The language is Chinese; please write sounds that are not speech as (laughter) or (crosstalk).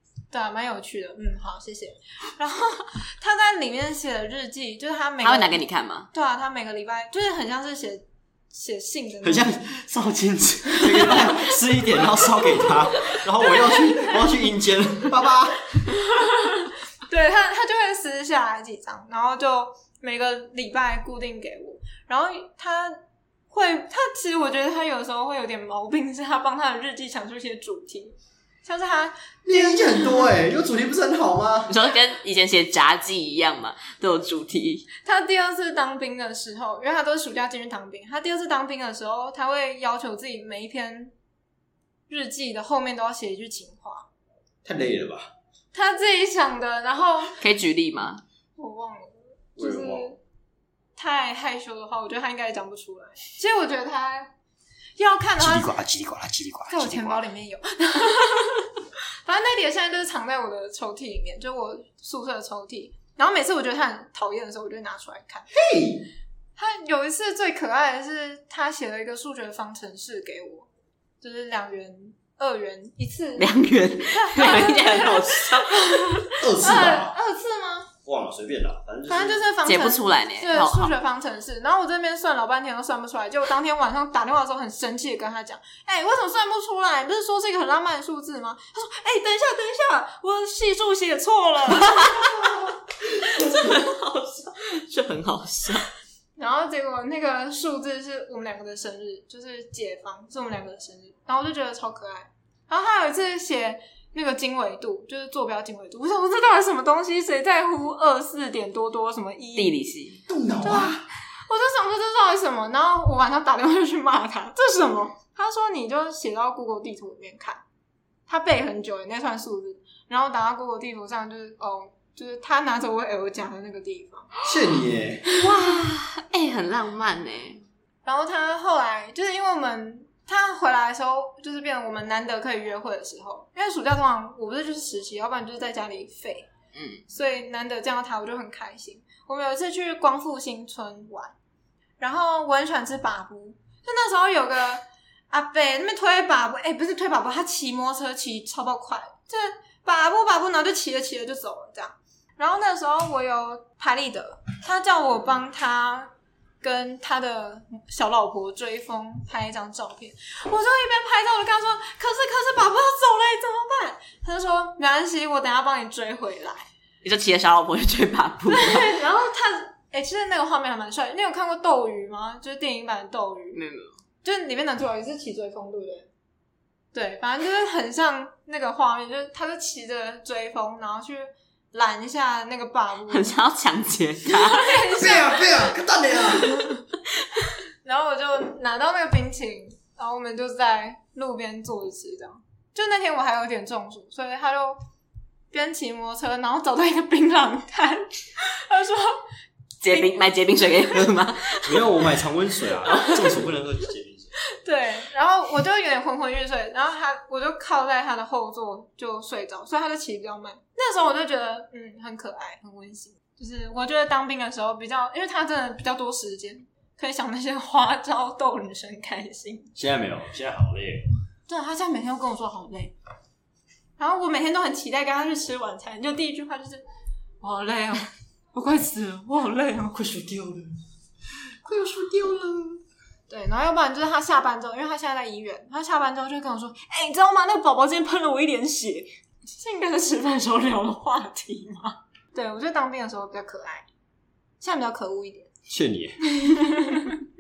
对啊，蛮有趣的。嗯，好，谢谢。然后 (laughs) 他在里面写的日记，就是他每个他会拿给你看吗？对啊，他每个礼拜就是很像是写写信的那种，很像烧金纸，每个蛋吃一点，然后烧给他，然后我要去，我要去阴间，爸爸。对他，他就会撕下来几张，然后就每个礼拜固定给我。然后他会，他其实我觉得他有时候会有点毛病，是他帮他的日记想出一些主题，像是他你的意见很多哎、有主题不是很好吗？你说跟以前写杂技一样嘛，都有主题。他第二次当兵的时候，因为他都是暑假进去当兵，他第二次当兵的时候，他会要求自己每一篇日记的后面都要写一句情话，太累了吧？他自己想的，然后可以举例吗？我忘了，我就也是忘了太害羞的话，我觉得他应该也讲不出来。其实我觉得他要看的叽里呱话，啦，叽里呱啦，叽里呱啦，在我钱包里。里面有。 (laughs) 反正那叠现在就是藏在我的抽屉里面，就我宿舍的抽屉。然后每次我觉得他很讨厌的时候，我就会拿出来看。嘿，他有一次最可爱的是，他写了一个数学方程式给我，就是两元、二元一次，梁元，梁元一定很好笑。二次二哦吧，二次吗？忘了，随便啦，反正哎反正就是方程解不出来呢对好数学方程式。然后我这边算老半天都算不出来，结果当天晚上打电话的时候很生气的跟他讲：“哎、为什么算不出来？你不是说是一个很浪漫的数字吗？”他说：“哎、等一下，等一下，我系数写错了。就很好笑。”然后结果那个数字是我们两个的生日，就是解放是我们两个的生日，然后我就觉得超可爱。然后他有一次写那个经纬度，就是坐标经纬度，我想说这到底什么东西？谁在乎二四点多多什么一？地理系，动脑啊，我就想说这到底什么，然后我晚上打电话就去骂他，这是什么？他说你就写到 Google 地图里面看，他背很久欸的那串数字，然后打到 Google 地图上就是哦，就是他拿走我 L 讲的那个地方，谢你欸耶，哎、很浪漫欸呢、然后他后来就是因为我们他回来的时候，就是变成我们难得可以约会的时候，因为暑假通常我不是就是实习，要不然就是在家里废，嗯，所以难得见到他，我就很开心。我们有一次去光复新村玩，然后我很喜欢吃粑粑，就那时候有个阿伯那边推粑粑，哎、不是推粑粑，他骑摩托车骑超爆快，这粑粑粑粑，然后就骑着骑着就走了这样。然后那时候我有拍立得，他叫我帮他跟他的小老婆追风拍一张照片，我就一边拍照，我就跟他说：“可是可是，粑粑要走了，你怎么办？”他就说：“没关系，我等下帮你追回来。” (laughs) 你就骑着小老婆去追马步，对，然后他，哎、其实那个画面还蛮帅。你有看过《斗鱼》吗？就是电影版的《斗鱼》，没有没有，就是里面男主角也是骑追风，对不对？对，反正就是很像那个画面，就是他就骑着追风，然后去拦一下那个霸 (laughs) 王。很想要抢劫他。废啊废啊，蛋你啊！然后我就拿到那个冰淇淋，然后我们就在路边坐着吃，这样。就那天我还有点中暑，所以他就边骑摩托车，然后找到一个槟榔摊，他就说 (laughs) 结冰买结冰水给你喝吗？没有，我买常温 (laughs) 水啊，中暑不能喝结冰水。对，然后我就有点昏昏欲睡，然后他我就靠在他的后座就睡着，所以他就骑比较慢。那时候我就觉得，嗯，很可爱，很温馨。就是我觉得当兵的时候比较，因为他真的比较多时间，可以想那些花招逗女生开心。现在没有，现在好累哦。对，他现在每天都跟我说好累，然后我每天都很期待跟他去吃晚餐，就第一句话就是我好累哦， (laughs) 我快死了，我好累哦，快输掉了，快要输掉了。对，然后要不然就是他下班之后，因为他现在在医院，他下班之后就跟我说：“哎、你知道吗？那个宝宝今天喷了我一脸血。”这应该是吃饭的时候聊的话题吗？对，我觉得当兵的时候比较可爱，现在比较可恶一点。谢你欸耶。